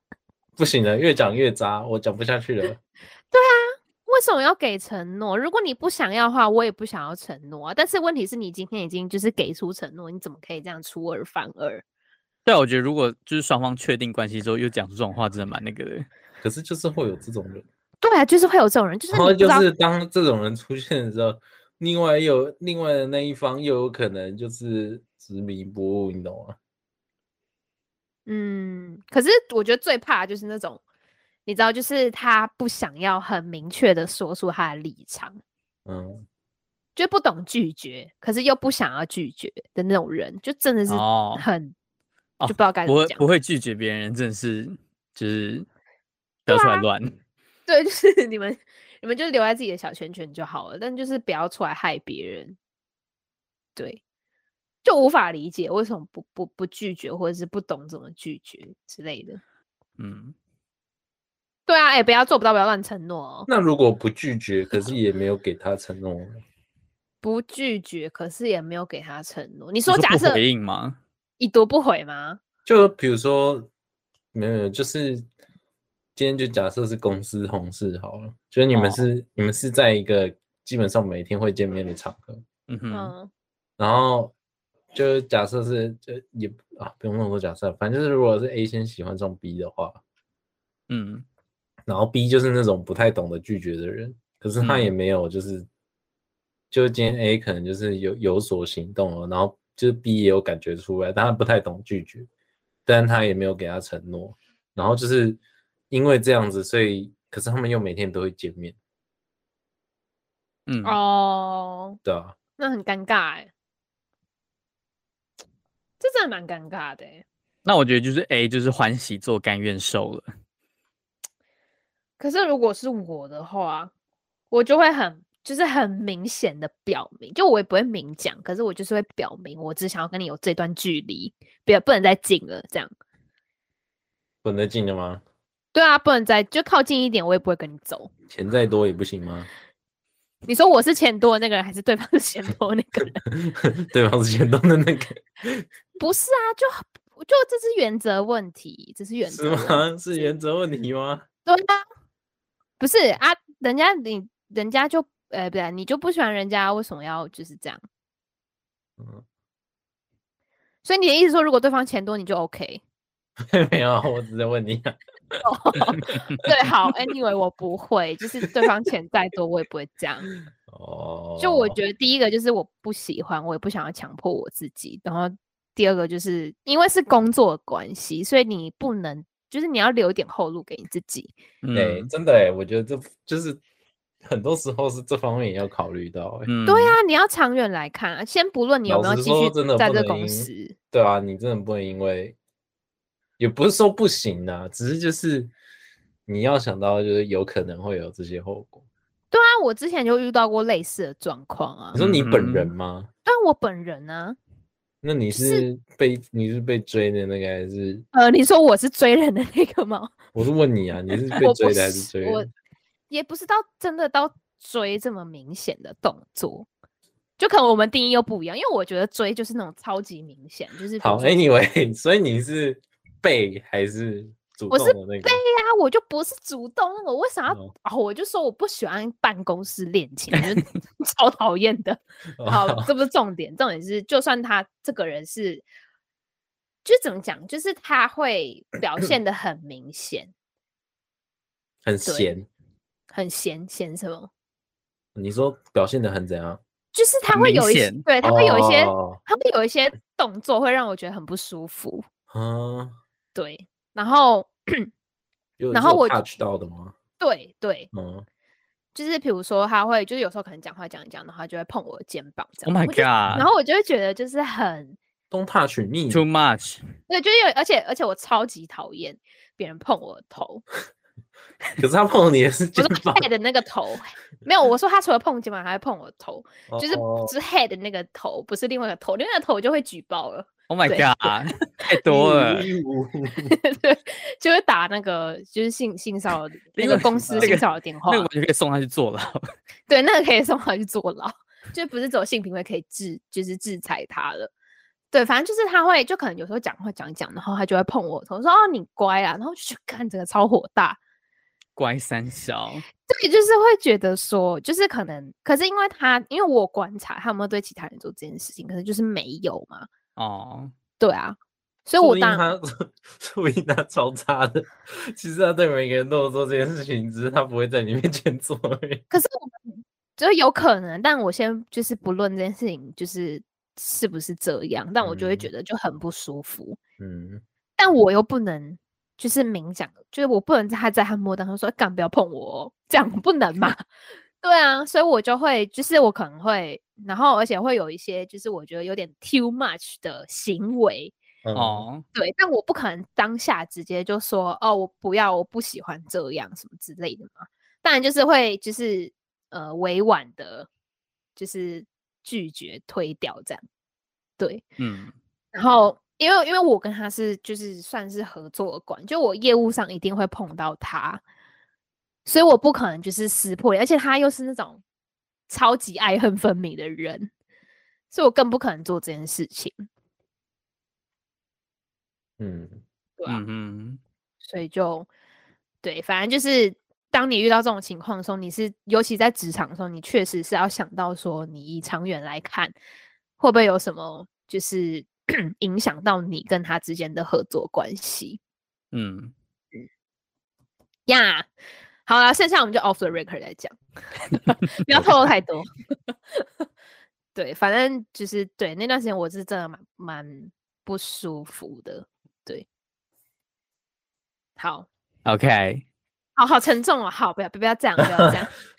不行了，越讲越渣，我讲不下去了。啊为什么要给承诺？如果你不想要的话，我也不想要承诺啊。但是问题是你今天已经就是给出承诺，你怎么可以这样出尔反尔？对啊，我觉得如果就是双方确定关系之后又讲出这种话，真的蛮那个的。可是就是会有这种人，对啊，就是会有这种人，就是然你后不知就道，是当这种人出现的时候，另外有另外的那一方又有可能就是执迷不悟，你懂吗？嗯。可是我觉得最怕的就是那种，你知道，就是他不想要很明确的说出他的立场，嗯，就不懂拒绝，可是又不想要拒绝的那种人，就真的是哦很、哦就不知道该不怎么会讲。不会拒绝别人，真的是就是得啊出来乱。对，就是你们你们就留在自己的小圈圈就好了，但就是不要出来害别人。对，就无法理解为什么不不不拒绝，或者是不懂怎么拒绝之类的。嗯，对啊，哎、不要做不到，不要乱承诺哦。那如果不拒绝，可是也没有给他承诺，不拒绝，可是也没有给他承诺。你你说假不设回应吗？已读不回吗？就比如说没有没有，就是今天就假设是公司同事好了，就是你们哦是、你们是在一个基本上每天会见面的场合，嗯哼，嗯，然后就假设是，就也啊不用那么多假设，反正就是如果是 A 先喜欢上 B 的话，嗯，然后 B 就是那种不太懂得拒绝的人，可是他也没有就是，就今天 A 可能就是有有所行动了，然后就是 B 也有感觉出来，但他不太懂拒绝，但他也没有给他承诺，然后就是因为这样子，所以可是他们又每天都会见面，嗯，哦，对啊，那很尴尬哎、这真的蛮尴尬的、欸。那我觉得就是 A 就是欢喜做甘愿受了，可是如果是我的话，我就会很就是很明显的表明，就我也不会明讲，可是我就是会表明，我只想要跟你有这段距离，不要不能再近了，这样。滚得近的吗？对啊，不能再就靠近一点，我也不会跟你走。钱再多也不行吗？ 你说我是钱多的那个人，还是对方是钱多的那个人？ 对方是钱多的那个。不是啊，就就这是原则问题，这是原是则问题。吗？是原则问题吗？对啊，不是啊，人家你人家就呃，不对啊、你就不喜欢人家，为什么要就是这样？嗯，所以你的意思说，如果对方钱多，你就 OK？嗯 没有，我只是问你、啊。对，好，anyway，我不会，就是对方钱再多，我也不会这样。哦，就我觉得第一个就是我不喜欢，我也不想要强迫我自己。然后第二个就是因为是工作的关系，所以你不能，就是你要留一点后路给你自己。嗯哎、真的哎、我觉得这就是很多时候是这方面也要考虑到哎、嗯，对啊，你要长远来看啊，先不论你有老没有实继说续真的在不这能公因司，对啊，你真的不能因为，也不是说不行啊，只是就是你要想到就是有可能会有这些后果。对啊，我之前就遇到过类似的状况啊你。说你本人嗯吗？但我本人啊呢、那你是被你是被追的那个还是？呃，你说我是追人的那个吗？我是问你啊，你是被我追不的还是追我人？也不是到真的到追这么明显的动作，就可能我们定义又不一样，因为我觉得追就是那种超级明显，就是比好如说，Anyway，所 以你是被还是主我动是的那个对？哎呀、我就不是主动，我为啥要哦哦？我就说我不喜欢办公室恋情，就是 超讨厌的。哦好，这不是重点，重点是，就算他这个人是，就怎么讲，就是他会表现的很明显，很闲。很闲闲什么，你说表现的很怎样？就是他很会明有一些显，对，他会有一些，哦他会有一嗯些动作会让我觉得很不舒服，啊，对，然后有然后有我 touch 到的吗？对对，嗯，就是比如说他会，就是有时候可能讲话讲一讲，然后他就会碰我的肩膀这 Oh 样 my 我就然 god，too 后我就会觉得就是很 don't touch me。 much，对，就是有，而且而且我超级讨厌别人碰我的头，可是他碰你也 是我肩说膀， head 的那个头，没有，我说他除了碰肩膀，还会碰我的头，就是哦就是 head 的那个头，不是另外一个头，另外一个头我就会举报了， Oh my 对 god，太多了。对，就会打那个就是性性骚扰的那 另个外公司那性个骚扰电话，那个完全可以送他去坐牢。对，那个可以送他去坐牢，就不是只有性平会可以制，就是制裁他了。对，反正就是他会，就可能有时候讲话讲一讲，然后他就会碰我头，说：“哦，你乖啦。”然后我就去看整个超火大，乖三小，对，就是会觉得说，就是可能，可是因为他，因为我有观察他有没有对其他人做这件事情，可是就是没有嘛，哦，对啊，所以说不我定当他， 说不定他超差的。其实他对每个人都有做这件事情，只是他不会在你面前做而已。可是我们就是有可能，但我先就是不论这件事情就是是不是这样，但我就会觉嗯得就很不舒服，嗯，但我又不能就是明讲，就是我不能在他在他摸当中说哎干不要碰我、哦，这样不能嘛？对啊，所以我就会就是我可能会，然后而且会有一些就是我觉得有点 too much 的行为，嗯，哦，对，但我不可能当下直接就说哦，我不要，我不喜欢这样什么之类的嘛。当然就是会就是呃委婉的，就是拒绝推掉这样，对。嗯，然后因为因为我跟他是就是算是合作的关，就我业务上一定会碰到他，所以我不可能就是撕破脸，而且他又是那种超级爱恨分明的人，所以我更不可能做这件事情，嗯， 对啊嗯嗯，所以就对，反正就是当你遇到这种情况的时候，你是尤其在职场的时候，你确实是要想到说，你以长远来看，会不会有什么就是 影响到你跟他之间的合作关系嗯，呀好啦，剩下我们就 off the record 来讲，不要透露太多。 对，反正就是对那段时间，我是真的蛮蛮不舒服的。对，好， OK，好好沉重哦，好，不要不要这样，不要这样。